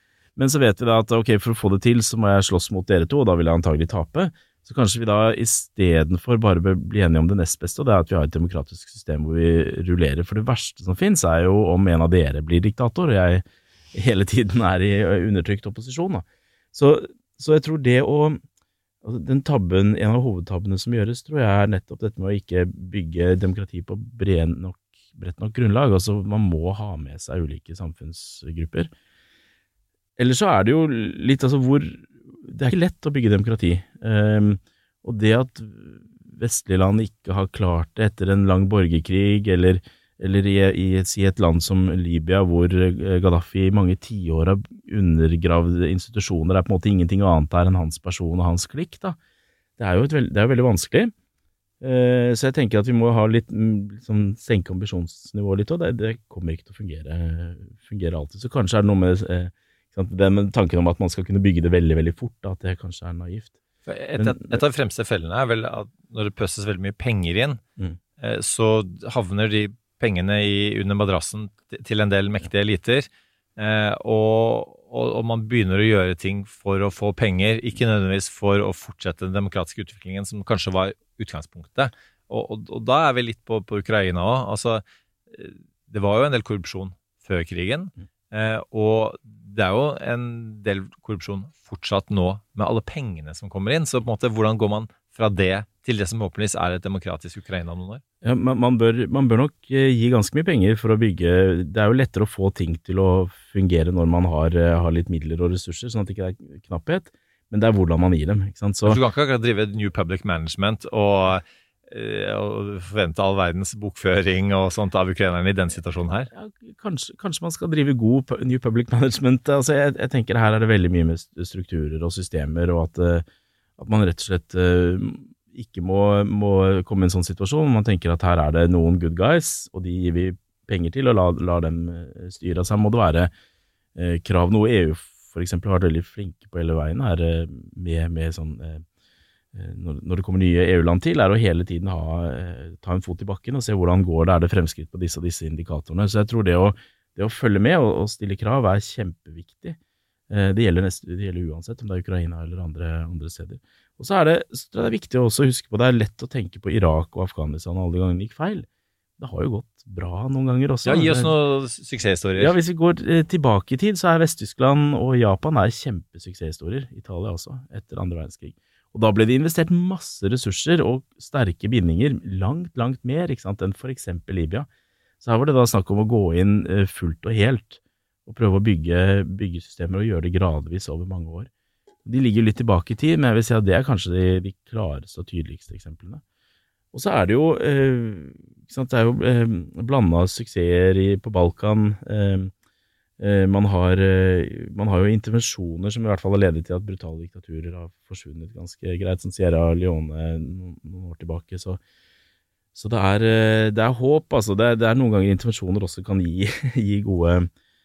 Men så vet vi da at ok, for å få det til, så må jeg slåss mot dere to, og da vil jeg antagelig tape. Så kanskje vi da istedenfor bare bør bli enige om det nest beste, og det er at vi har et demokratisk system hvor vi rullerer. For det verste som finnes, er jo om en av dere blir diktator, og jeg hele tiden er i undertrykt opposisjon. Så, så jeg tror det å altså Den tabben, En av hovedtabbene som gjøres, tror jeg er nettopp dette med å ikke bygge demokrati på bred nok, bredt nok grunnlag. Altså Man må ha med seg ulike samfunnsgrupper. Eller så er det jo litt altså hvor Det er ikke lett å bygge demokrati. Um, og det at vestlige land ikke har klart det etter en lang borgerkrig, eller, eller i, i, si et land som Libya, hvor eh, Gaddafi i mange tiår har undergravd institusjoner, det er på en måte ingenting annet der enn hans person og hans klikk. da. Det er jo veld, det er veldig vanskelig. Uh, så jeg tenker at vi må ha litt, mm, liksom, senke ambisjonsnivået litt, og det, det kommer ikke til å fungere, fungere alltid. Så kanskje er det noe med uh, det med tanken om at man skal kunne bygge det veldig, veldig fort, da, at det kanskje er naivt. Et, et, et av de fremste fellene er vel at når det pøses veldig mye penger inn, Mm. eh, så havner de pengene i, under madrassen til en del mektige eliter. Eh, og, og, og man begynner å gjøre ting for å få penger, ikke nødvendigvis for å fortsette den demokratiske utviklingen som kanskje var utgangspunktet. Og, og, da er vi litt på, på Ukraina òg. Altså, eh, det var jo en del korrupsjon før krigen. Eh, og det er jo en del korrupsjon fortsatt nå, med alle pengene som kommer inn. Så på en måte, hvordan går man fra det til det som forhåpentligvis er et demokratisk Ukraina om noen år? Ja, man, man, bør, man bør nok eh, gi ganske mye penger for å bygge Det er jo lettere å få ting til å fungere når man har, eh, har litt midler og ressurser, sånn at det ikke er knapphet. Men det er hvordan man gir dem. ikke sant? Så, du kan ikke akkurat drive New Public Management og, eh, og forvente all verdens bokføring og sånt av ukrainerne i den situasjonen her? ja, kanskje, kanskje man skal drive god New Public Management. Altså, jeg, jeg tenker her er det veldig mye med strukturer og systemer, og at, at man rett og slett eh, ikke må, må komme i en sånn situasjon. Man tenker at her er det noen good guys, og de gir vi penger til, og lar lar dem eh, styre. Så her må det være eh, krav, noe EU eksempel har vært veldig flinke på hele veien her, med, med sånn når, det kommer nye EU-land til, er å hele tiden ha, ta en fot i bakken og se hvordan går det, er det fremskritt på disse og disse indikatorene. Så jeg tror det å, det å følge med og, og stille krav er kjempeviktig. Eh, Det gjelder, nest, det gjelder uansett om det er Ukraina eller andre, andre steder. Og så er det, så det er viktig å også huske på det er lett å tenke på Irak og Afghanistan og alle de gangene det gikk feil. Det har jo gått bra noen ganger også. Ja, Gi oss noen suksesshistorier. Ja, Hvis vi går eh, tilbake i tid, så er Vest-Tyskland og Japan er kjempesuksesshistorier. Italia også, etter andre verdenskrig. Og da ble det investert masse ressurser og sterke bindinger, langt, langt mer ikke sant, enn eksempel Libya. Så her var det da snakk om å gå inn eh, fullt og helt og prøve å bygge, byggesystemer og gjøre det gradvis over mange år. De ligger litt tilbake i tid, men jeg vil si at det er kanskje de, de klareste og tydeligste eksemplene. Og så er det jo eh, jo eh, blanda suksesser i, på Balkan. Eh, eh, man, har, eh, man har jo intervensjoner som i hvert fall har ledet til at brutale diktaturer har forsvunnet ganske greit, som Sierra Leone noen år tilbake. Så, så det, er, eh, det er håp, altså. Det er, det er noen ganger intervensjoner også kan gi, gi gode,